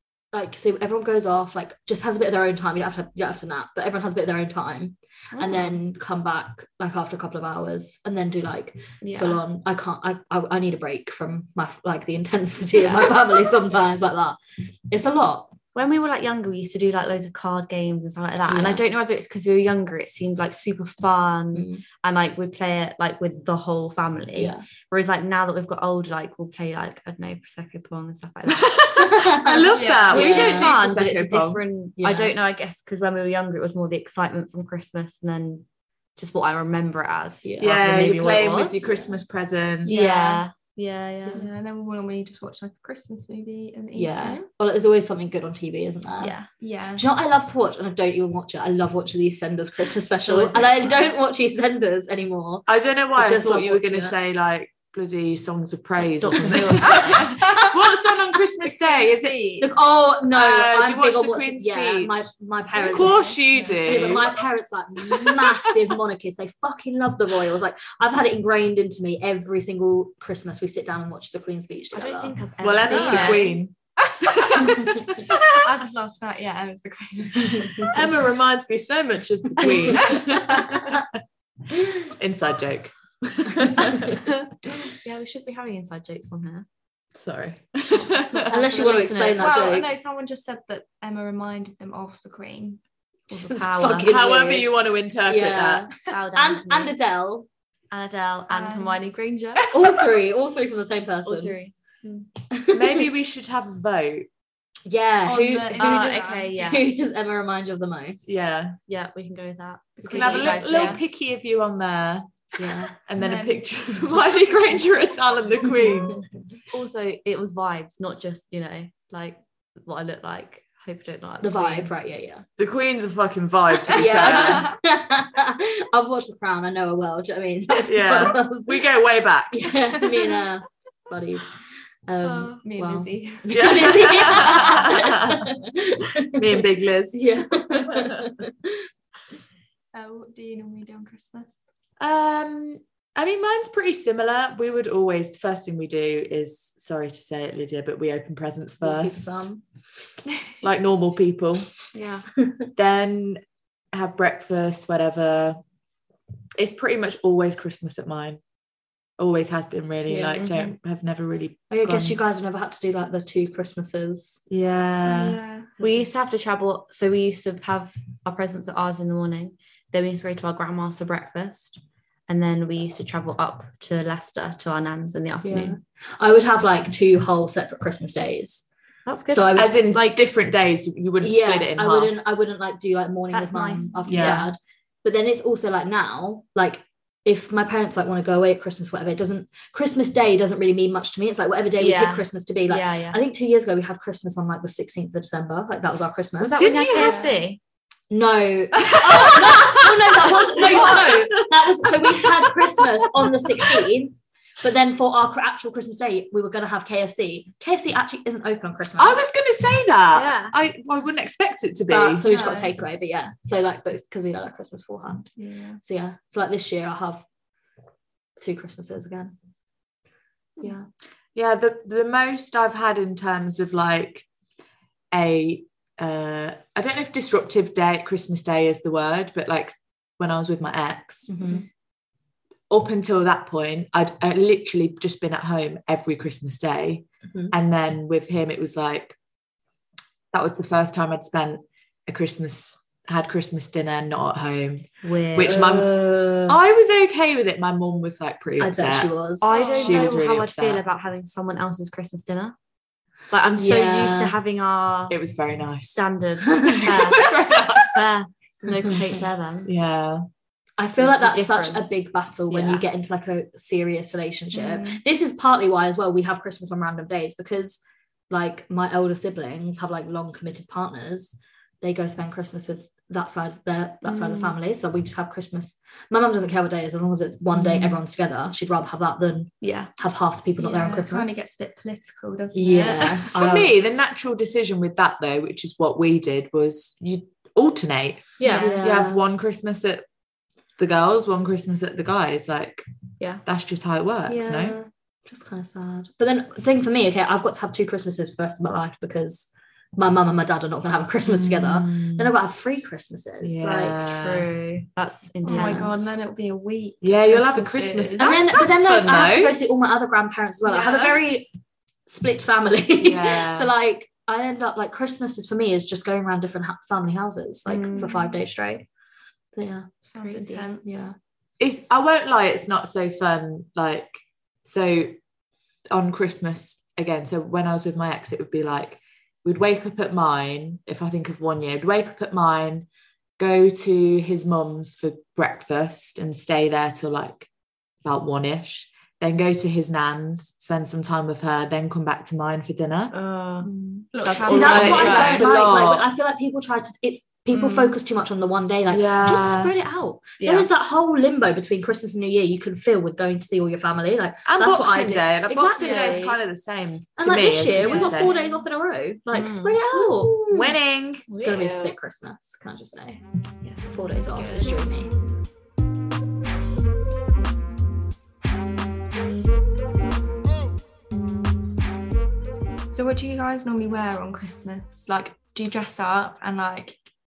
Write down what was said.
like, so everyone goes off, like, just has a bit of their own time. You don't have to, you don't have to nap, but everyone has a bit of their own time. Oh. Oh, And then come back, like, after a couple of hours and then do like yeah. full on. I can't. I, I I need a break from my like the intensity of my family sometimes like that. It's a lot. when we were like younger, we used to do like loads of card games and stuff like that. And I Yeah. don't know whether it's because we were younger, it seemed like super fun, Mm-hmm. Mm. and like we'd play it like with the whole family. Yeah. Whereas like now that we've got older, like we'll play like I don't know prosecco pong and stuff like that. I love Yeah. that. Which Oh, We Yeah. should is do fun, but it's a Prosecco Bowl. different. Yeah. I don't know. I guess because when we were younger, it was more the excitement from Christmas and then just what I remember it as. Yeah. rather than Yeah, maybe you're what it playing with was. your Christmas present. Yeah. Yeah. Yeah. Yeah. Yeah, and then we'll normally just watch like a Christmas movie in the Yeah. evening. Well, there's always something good on TV, isn't there? Yeah. Yeah. Do you know what I love to watch, and I don't even watch it. I love watching the EastEnders Christmas special, Sure. and I don't watch EastEnders anymore. I don't know why I I, just thought love you were going to watching say it. like bloody songs of praise or Doctor something. Who or something. What's on on Christmas Day? Is it? it? Look, oh no, Uh, do I'm you big watch on the watching. Queen's Yeah, my Speech? my Of parents. course you do. Yeah, but my parents like massive monarchists. They fucking love the royals. Like I've had it ingrained into me every single Christmas. We sit down and watch the Queen's speech I together. don't think I've ever well, seen Emma's the it. queen. As of last night, yeah, Emma's the queen. Emma reminds me so much of the queen. Inside joke. Yeah, we should be having inside jokes on here. Sorry. Unless you want to explain that well, joke. no, someone just said that Emma reminded them of the queen. Or Just the power. fucking- However you want to "Oh, interpret yeah. Bow down And to me. and Adele. Annadelle and Um, Hermione Granger. All three, all three from the same person. All three. that. Maybe we should have a vote. Yeah. On Who, the who Ah, Instagram. okay, does- yeah. who does Emma remind you of the most? Yeah. Yeah, we can go with that. We Because can have a you little, guys little did. picky of you on there Yeah. and then a Then- picture of Hermione Granger and Alan the Queen. Also, it was vibes, not just, you know, like what I look like. Hope I don't like The vibe, queen. right? Yeah, yeah. The Queen's a fucking vibe, to be fair. Yeah. I've watched The Crown. I know her well. Do you know what I mean? That's- Yeah. We go way back. yeah, me and her buddies. Um, Oh, Me and Wow. Lizzie. Yeah. Me and Big Liz. yeah. Uh, what do you normally do on Christmas? Um, I mean, mine's pretty similar. We would always, the first thing we do is, sorry to say it, Lydia, but we open presents first, like normal people. yeah. then have breakfast, whatever. It's pretty much always Christmas at mine. Always has been really Yeah. like don't have never really I, mean, I guess Gone. you guys have never had to do like the two Christmases. yeah yeah. Uh, We used to have to travel. So we used to have our presents at ours in the morning. Then we used to go to our grandma's for breakfast. And then we used to travel up to Leicester to our nan's in the afternoon. I would have like two whole separate Christmas days. That's good. So I would as in like different days you wouldn't yeah, split it in I half wouldn't I wouldn't like do like morning That's with mum nice. after Yeah. dad. But then it's also like now, like if my parents like want to go away at Christmas, whatever, it doesn't Christmas Day doesn't really mean much to me. It's like whatever day we Yeah. pick Christmas to be. Like yeah, yeah. I think two years ago we had Christmas on like the 16th of December. Like that was our Christmas. Was that Didn't when you you had have- KFC? No. Oh, no. Oh, no, that was no, no, that was so we had Christmas on the 16th, but then for our cr- actual Christmas day, we were gonna have KFC. KFC actually isn't open on Christmas. I was going to say that. Yeah. I, I wouldn't expect it to be. but, so we just got a No. takeaway, but yeah. So like, but because we don't like Christmas beforehand. Yeah. So yeah. So like this year, I'll have two Christmases again. Yeah. yeah, the the most I've had in terms of like a uh I don't know if disruptive day Christmas Day is the word, but like when I was with my ex, up until that point, I'd, i literally just been at home every Christmas day. Mhm. And then with him, it was like that was the first time I'd spent a Christmas had Christmas dinner not at home. Weird. Which my- Uh, I was okay with it. My mum was like pretty I upset. bet she was. I don't She know was really how I'd feel upset. about having someone else's Christmas dinner. Like I'm so used Yeah. to having our It was very nice. standard It fair. was very nice. fair. No complaints there then. Yeah. I feel like that's Completely such a different. big battle when Yeah. you get into like a serious relationship. Um, This is partly why as well we have Christmas on random days because like my older siblings have like long committed partners. They go spend Christmas with that side of their that side of the Mm. family. So we just have Christmas. My mum doesn't care what day it is, as long as it's one day Mm. everyone's together. She'd rather have that than Yeah. have half the people not there on Christmas. kind of gets a bit political, doesn't yeah. For I- me, the natural decision with that though, which is what we did, was you alternate. Yeah. You have one Christmas at the girls, one Christmas at the guys. Like, Yeah. that's just how it works. No, Yeah, just kind of sad. But then, thing for me, okay, I've got to have two Christmases for the rest of my life because my mum and my dad are not going to have a Christmas together. Mm. Then I've got to have three Christmases. Like, Yeah. True. That's Oh intense. my god, and then it'll be a week. yeah, you'll have a Christmas Christmas. is- and then, but then like, fun, I have to though. go see all my other grandparents as well. I have a Yeah. very split family. Yeah. so like, I end up like Christmas is for me is just going around different ha- family houses like for Mm. five days straight. So yeah, Sounds Crazy. intense. yeah. it's I won't lie, it's not so fun. Like so on Christmas again, so when I was with my ex, it would be like we'd wake up at mine, if I think of one year, we'd wake up at mine, go to his mum's for breakfast and stay there till like about one-ish, then go to his nan's, spend some time with her, then come back to mine for dinner. Um, Oh. Look, That's Mm. See, Or, that's like, what I it's a don't like. like. lot. I feel like people try to. It's people Mm. focus too much on the one day. Like, yeah. just spread it out. There is that whole limbo between Christmas and New Year you can feel with going to see all your family. Like, and that's what Boxing I did. Day. And Boxing Day Exactly. is kind of the same. and to like me this as year, we Christmas got Day. four days off in a row. Like, Mm. spread it out. winning. It's gonna be a sick Christmas, can I just say? Yes, four days off is dreamy. So, what do you guys normally wear on Christmas? Like, do you dress up and like